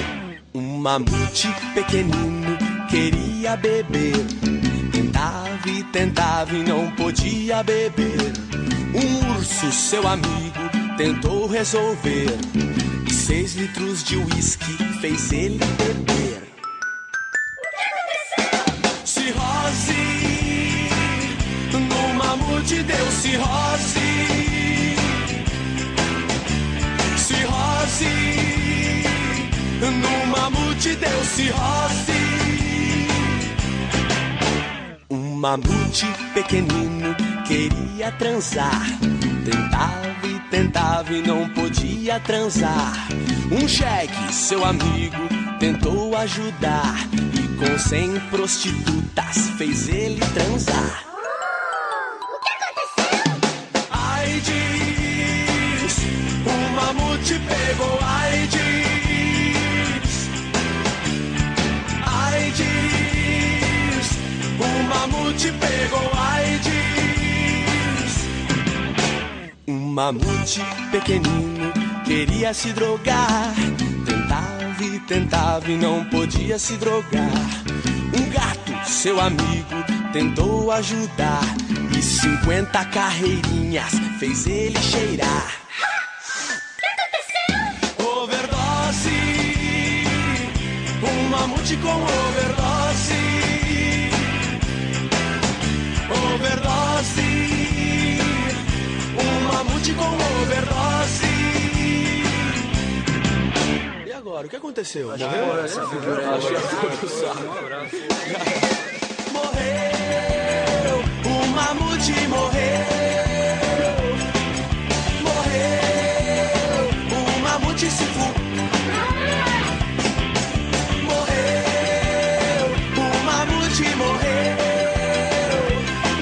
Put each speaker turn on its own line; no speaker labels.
Um mamute pequenino queria beber. Tentava e tentava e não podia beber. Um urso, seu amigo, tentou resolver. E seis litros de uísque fez ele beber. cirrose. No mamute deu cirrose. Cirrose. No mamute deu cirrose. Um mamute pequenino queria transar. Tentava e tentava e não podia transar. Um jegue, seu amigo, tentou ajudar. E com cem prostitutas fez ele transar. AIDS, o mamute pegou AIDS. AIDS, o mamute pegou AIDS. Um mamute pequenino queria se drogar. Tentava e tentava e não podia se drogar. Um gato, seu amigo, tentou ajudar. E 50 carreirinhas fez ele cheirar. Overdose, um mamute com overdose. Overdose, um mamute com overdose. E agora, o que aconteceu? Morreu? é Morreu, o mamute morreu. Morreu, o mamute se fu. Morreu, o mamute morreu.